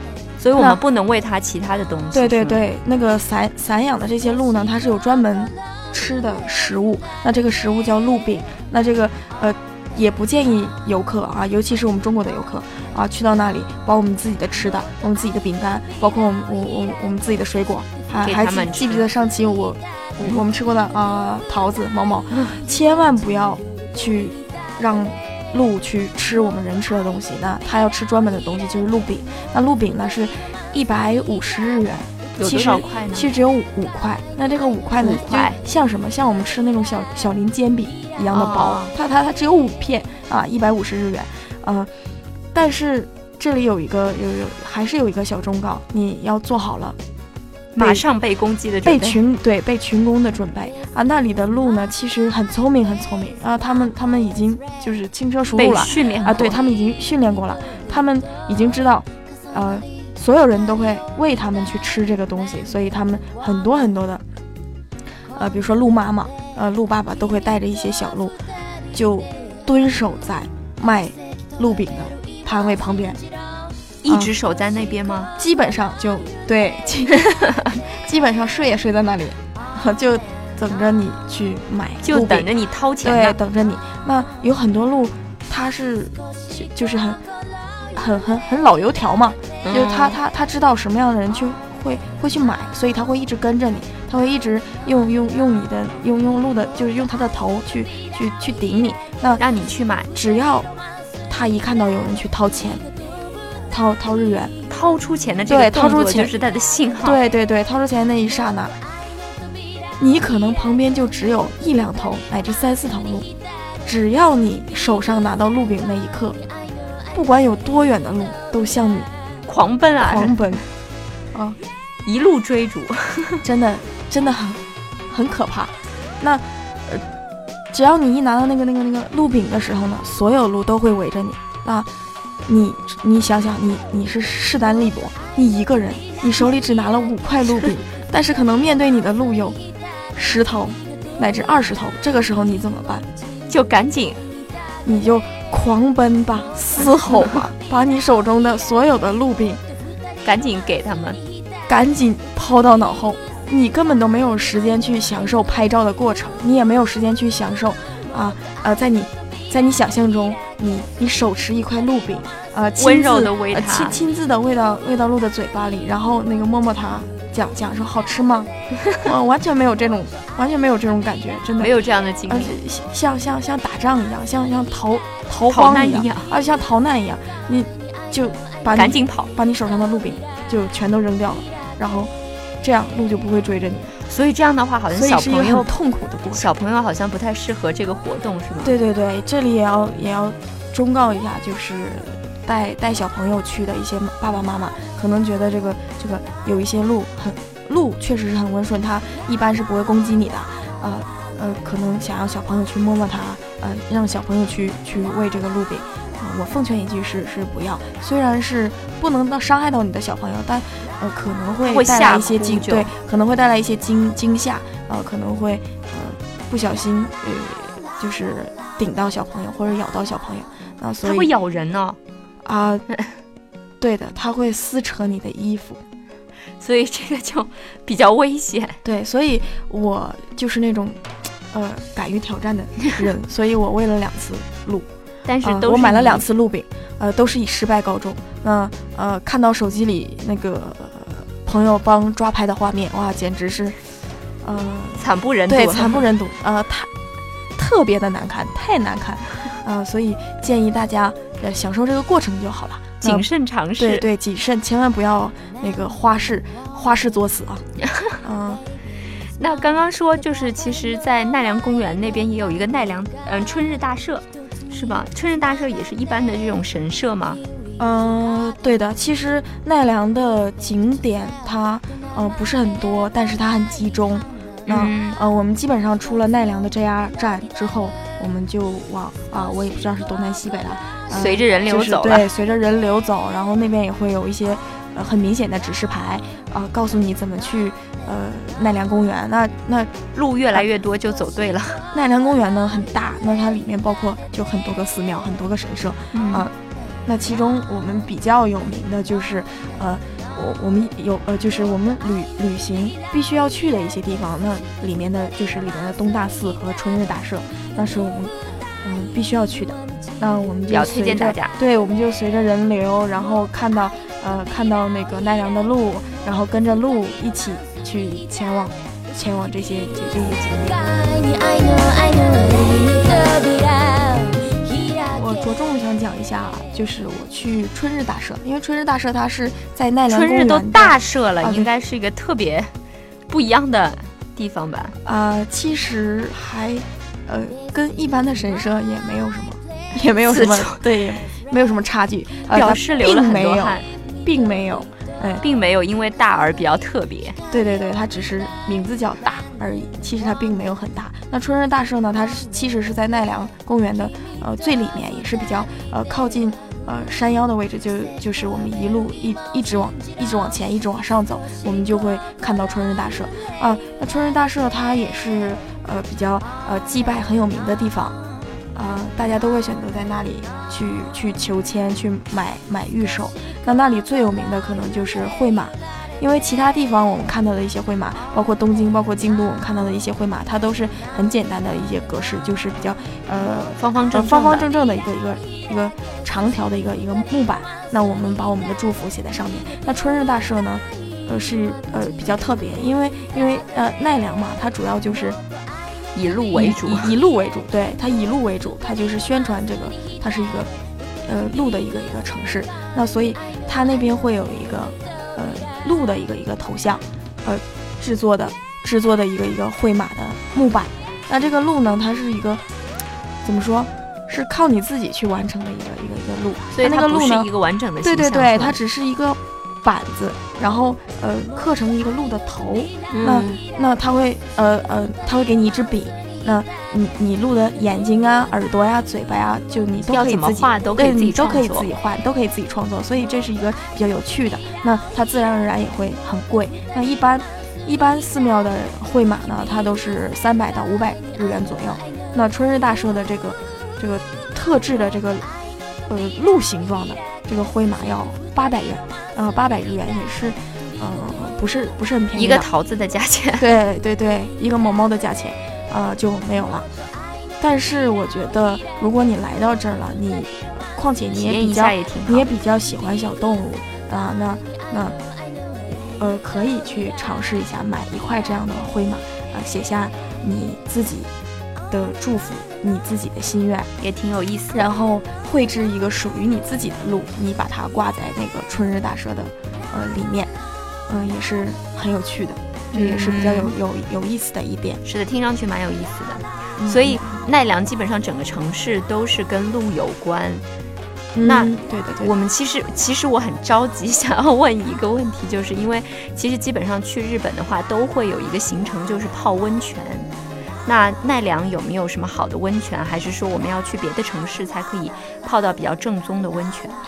所以我们那不能喂它其他的东西。对对是吗，对，那个散散养的这些鹿呢，它是有专门吃的食物，那这个食物叫鹿饼，那这个呃也不建议游客啊，尤其是我们中国的游客啊，去到那里把我们自己的吃的，我们自己的饼干，包括我们我我我们自己的水果，还给还他记们记不吃嗯记得上期我我我们吃过的啊、桃子某某，千万不要去让。鹿去吃我们人吃的东西，那它要吃专门的东西，就是鹿饼。那鹿饼呢是一百五十日元，有其多实少块呢？其实只有五五块。那这个五块呢，五块就像什么？像我们吃那种小小林煎饼一样的薄，哦它它它只有五片啊，一百五十日元，呃，但是这里有一个有有还是有一个小忠告，你要做好了马上被攻击的准被备。群对被群攻的准备啊。那里的鹿呢，其实很聪明，很聪明啊，他们他们已经就是轻车熟路被了，训练啊，对过他们已经训练过了，他们已经知道，呃，所有人都会喂他们去吃这个东西，所以他们很多很多的，呃，比如说鹿妈妈，呃，鹿爸爸都会带着一些小鹿，就蹲守在卖鹿饼的摊位旁边，一直守在那边吗？基本上就对， 基基本上睡也睡在那里，就等着你去买鹿饼，就等着你掏钱对，呢。等着你。那有很多路，它是就就是很很很很老油条嘛，嗯就是他他他知道什么样的人去会会去买，所以他会一直跟着你，他会一直用用用你的用用鹿的，就是用他的头去去去顶你。那让你去买，只要他一看到有人去掏钱，掏掏日元，掏出钱的这个对掏动出作钱就是他的信号。对对对，掏出钱那一刹那，你可能旁边就只有一两头乃至三四头鹿，只要你手上拿到鹿饼那一刻，不管有多远的路，都向你狂奔啊，狂奔，一路追逐。真的真的很很可怕。那呃，只要你一拿到那个那个那个鹿饼的时候呢，所有鹿都会围着你。那你你想想，你你是势单力薄，你一个人，你手里只拿了五块鹿饼，但是可能面对你的鹿有十头乃至二十头，这个时候你怎么办？ 就赶紧你就狂奔吧，嘶吼吧， 把你手中的所有的鹿饼赶紧给他们。赶紧抛到脑后，你根本都没有时间去享受拍照的过程，你也没有时间去享受啊呃，在你，在你想象中，你你手持一块鹿饼，呃，亲自温柔地喂呃它亲亲自的喂到喂到鹿的嘴巴里，然后那个摸摸它，讲讲说好吃吗？我完全没有这种，完全没有这种感觉，真的没有这样的经而历且，像像像打仗一样，像像逃逃逃荒难一样，一样，啊，像逃难一样，你就把你赶紧跑。把你手上的鹿饼就全都扔掉了，然后这样鹿就不会追着你。所以这样的话，好像所小以是一个朋很友痛苦的过程。小朋友好像不太适合这个活动，是吗？对对对，这里也要也要忠告一下，就是带带小朋友去的一些爸爸妈妈，可能觉得这个这个有一些鹿很鹿确实是很温顺，它一般是不会攻击你的，呃呃，可能想要小朋友去摸摸它，呃，让小朋友去去喂这个鹿饼。啊我奉劝一句是是不要，虽然是不能到伤害到你的小朋友，但呃可能会会带来吓一些哭惊，就对，可能会带来一些惊惊吓，呃可能会呃不小心呃就是顶到小朋友或者咬到小朋友，那、所它会以咬人哦呢、啊、对的，它会撕扯你的衣服，所以这个就比较危险。对，所以我就是那种呃敢于挑战的 人，所以我喂了两次鹿。但是啊都是、我买了两，次鹿饼，呃，都是以失败告终。那呃，看到手机里那个呃朋友帮抓拍的画面，哇，简直是，呃，惨不忍睹。对，惨不忍睹，呃，太特别的难看，太难看，呃，所以建议大家呃享受这个过程就好了。那谨慎尝试。对对，谨慎，千万不要那个花式花式作 死啊！嗯、那刚刚说就是，其实，在奈良公园那边也有一个奈良，嗯、春日大社，是吧？春日大社也是一般的这种神社吗？嗯，对的，其实奈良的景点它呃不是很多，但是它很集中。那、嗯呃，我们基本上出了奈良的 JR 站之后，我们就往啊、我也嗯不知道是东南西北了，呃随着人流就是走了。对，随着人流走，然后那边也会有一些呃很明显的指示牌啊、告诉你怎么去呃奈良公园。那那路越来越多，就走对了。奈良公园呢很大，那它里面包括就很多个寺庙，很多个神社。嗯啊那其中我们比较有名的就是，呃，我我们有呃，就是我们旅旅行必须要去的一些地方，那里面的就是里面的东大寺和春日大社，那是我们嗯、必须要去的。那我们比就较推荐随着大家。对，我们就随着人流，然后看到呃看到那个奈良的鹿，然后跟着鹿一起去前往前往这些这这些景点。我着重想讲一下，就是我去春日大社，因为春日大社它是在奈良春公日园都的大社了，啊对应该是一个特别不一样的地方吧？呃，其实还呃跟一般的神社也没有什么，也没有什么四处对，没有什么差距，呃、表它示流了很并没多有汗，并没有，哎，并没有因为大而比较特别。对对对，它只是名字叫大而已，其实它并没有很大。那春日大社呢，它是其实是在奈良公园的呃最里面，也是比较呃靠近呃山腰的位置，就就是我们一路一一直往一直往前，一直往上走，我们就会看到春日大社啊、那春日大社它也是呃比较呃祭拜很有名的地方。呃，大家都会选择在那里去去求签，去买买玉手。那那里最有名的可能就是会马，因为其他地方我们看到的一些绘马，包括东京、包括京都，我们看到的一些绘马，它都是很简单的一些格式，就是比较呃方方正正呃的方方正正的一个一个一个长条的一个一个木板。那我们把我们的祝福写在上面。那春日大社呢，呃是呃比较特别，因为因为呃奈良嘛，它主要就是以路为主，以以路为主，对，它以路为主，它就是宣传这个，它是一个呃路的一个一个城市。那所以它那边会有一个呃路的一个一个头像，呃制作的制作的一个一个绘马的木板。那这个路呢，它是一个怎么说？是靠你自己去完成的一个一个一个路，所以那它个不路是呢一个完整的对形对象对，是吧它只是一个板子，然后呃刻成一个鹿的头，那嗯那他会呃呃，他会给你一支笔，那你你录的眼睛啊、耳朵呀、嘴巴呀，就你都要可以怎么自己。画都可以对自你己都可创以自作己画，都可以自己创作，所以这是一个比较有趣的。那它自然而然也会很贵。那一般一般寺庙的会马呢，它都是三百到五百日元左右。那春日大社的这个这个特制的这个呃鹿形状的这个灰马要八百元，呃八百日元也是呃不是不是很便宜一的个桃子的价钱。 对对对，一个毛毛的价钱，呃，就没有了。但是我觉得，如果你来到这儿了，你况且你体也验比一较下，也挺你也好。比较喜欢小动物啊、那那呃，可以去尝试一下买一块这样的灰马，呃，写下你自己的祝福，你自己的心愿，也挺有意思的。然后绘制一个属于你自己的路，你把它挂在那个春日大社的呃里面，嗯、也是很有趣的，这也是比较有嗯有有意思的一点。是的，听上去蛮有意思的。嗯所以奈良基本上整个城市都是跟路有关。嗯那对对对，我们其实其实我很着急， 想要问一个问题，就是因为其实基本上去日本的话，都会有一个行程，就是泡温泉。那奈良有没有什么好的温泉？还是说我们要去别的城市才可以泡到比较正宗的温泉？